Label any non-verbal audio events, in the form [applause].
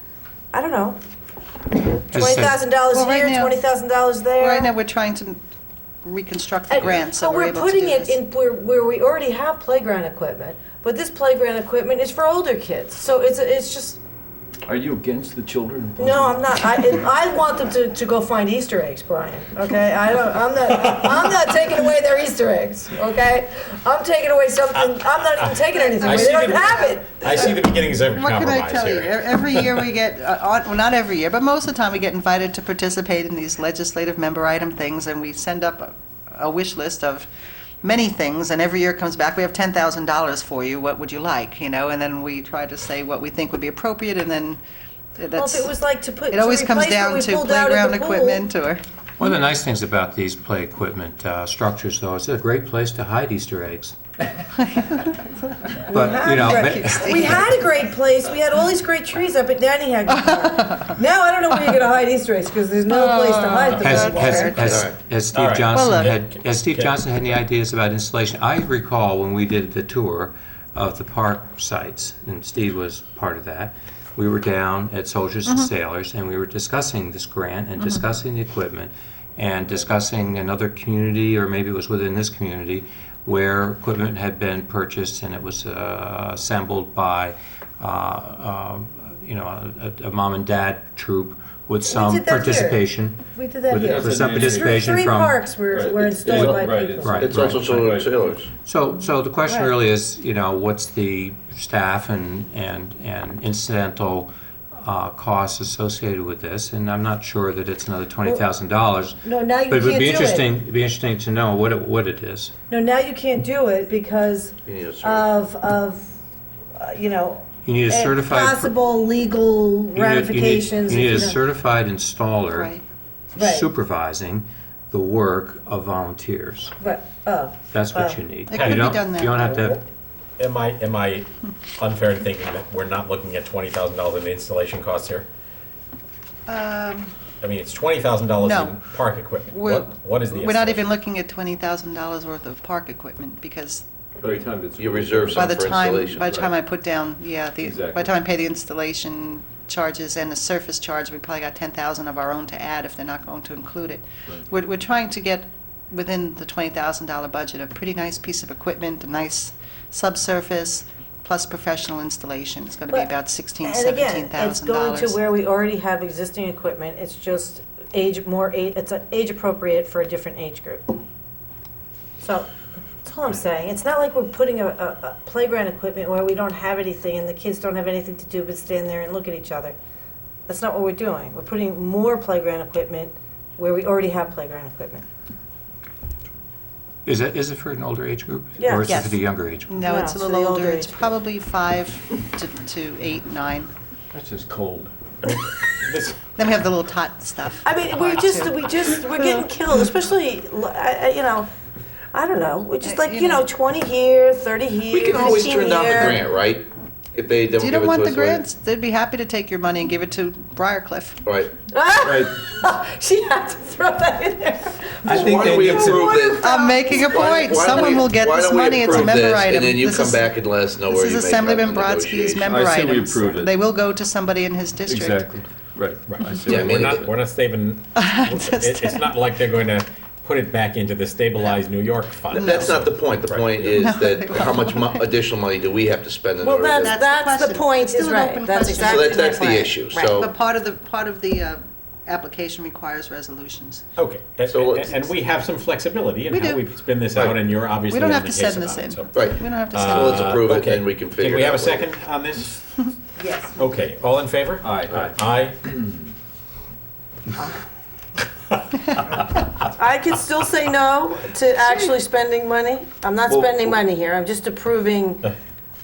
I don't know. As I Twenty said- thousand dollars Well, right here, now- twenty thousand dollars there. Right now, we're trying to reconstruct the And- grant, so but we're able to do putting it this. in where, where we already have playground equipment, but this playground equipment is for older kids. So it's, it's just, Are you against the children? No, I'm not. I, it- I want them to, to go find Easter eggs, Brian. Okay, I don't. I'm not. I'm not taking away their Easter eggs. Okay, I'm taking away something. I'm not even taking anything. I away. see They don't the- have it. I see the beginnings of What can I compromise tell you? E- here. Every year we get, uh, on- well, not every year, but most of the time we get invited to participate in these legislative member item things, and we send up a- a wish list of many things, and every year it comes back, we have $10,000 for you, what would you like, you know? And then we try to say what we think would be appropriate, and then uh, Well, if that's, it was like to put. it always to comes replace what down we to pulled out of playground the pool. equipment or... One of the nice things about these play equipment uh, structures, though, is they're a great place to hide Easter eggs. But, you know, [laughs] but- We had a great place. We had all these great trees up at Nanny Hag. now I don't know where you're gonna hide Easter eggs because there's no place to hide them. has, anymore. has, has, has All Steve right. Johnson Well, uh, had, has Steve Johnson had any ideas about installation? I recall when we did the tour of the park sites, and Steve was part of that, we were down at Soldiers and Sailors, and we were discussing this grant and discussing the equipment and discussing another community, or maybe it was within this community, where equipment had been purchased and it was uh, assembled by, uh, um, you know, a, a a mom and dad troop with some did that here. participation. we did that with- here. With some That's an Three, participation three from. parks were, were installed by Right, people. it's- Right. It's also solar and sailors. So, so the question Right. really is, you know, what's the staff and, and, and incidental uh, costs associated with this? And I'm not sure that it's another twenty thousand dollars. No, now you But it would can't be do it. interesting, it'd be interesting to know what it, what it is. No, now you can't do it because You need a certi- of, of, uh, you know. You need a eh, certified- Possible legal You need- you need- ramifications. You if need a don't- certified installer Right. Right. supervising the work of volunteers. Right, oh, That's what Wow. you need. It You could be don't- done that You don't have to have Am I, am I unfair in thinking that we're not looking at twenty thousand dollars in installation costs here? I mean, it's twenty thousand dollars Um, No. in park equipment. We're- What, what is the? We're not installation? even looking at $20,000 worth of park equipment, because Every time it's. You reserve by some the for time, installation. by the time I right. put down, yeah, the, by Exactly. the time I pay the installation charges and the surface charge, we probably got ten thousand of our own to add if they're not going to include it. We're, we're trying to get within the twenty thousand dollar budget, a pretty nice piece of equipment, a nice subsurface, plus professional installation. It's gonna be But- about sixteen, and again, seventeen it's thousand going dollars. to where we already have existing equipment, it's just age, more, a- it's uh, age appropriate for a different age group. So, that's all I'm saying, it's not like we're putting a, a a playground equipment where we don't have anything and the kids don't have anything to do but stand there and look at each other. That's not what we're doing, we're putting more playground equipment where we already have playground equipment. Is it, is it for an older age group? Yeah. Or is it Yes. for the younger age? group? No, No, it's a so the little older older. It's age group. probably five to, to eight, nine. That's just cold. Then we have the little tot stuff. I mean, Oh, we're Tot, just, too. we just, we're getting killed, especially, I- I- you know, I don't know, we're just like, you know, 20 here, 30 here, 15 We can always turn down the here. grant, right? If they don't Do you give it to us. don't want the right? grants? They'd be happy to take your money and give it to Briarcliff. Right. [laughs] Right. She had to throw that in there. I Why think don't we they need approve to, this? I'm making a Why- why point. don't Someone we- will get why this don't we money. It's a approve member this, item. And then you This come is- back and let us know This where is you make out Assemblyman in the Brodsky's negotiation. member I say we items. approve it. They will go to somebody in his district. exactly, right, right. I see Yeah, what you're I mean, We're it- not, we're [laughs] not saving, it- it's not like they're going to put it back into the stabilized New York fund. That's not the point. The point [laughs] is that how much mo- additional money do we have to spend in Well, order to? that's, that's the question. point, Still is an right. open That's question. So exactly that's, that's my the point. issue, Right. But so, part of the, part of the uh, application requires resolutions. Okay, and, So and- let's- and we have some flexibility in We how do. we spin this Right. out, and you're obviously We don't on have to the case send this about it, in. so- right. We don't Uh, have to So send let's it. approve it, Okay. and we can figure it out. Did we have a later. second on this? Yes. Okay, all in favor? Aye. Aye. I could still say no to actually spending money. I'm not Well- Uh-huh. spending money here, I'm just approving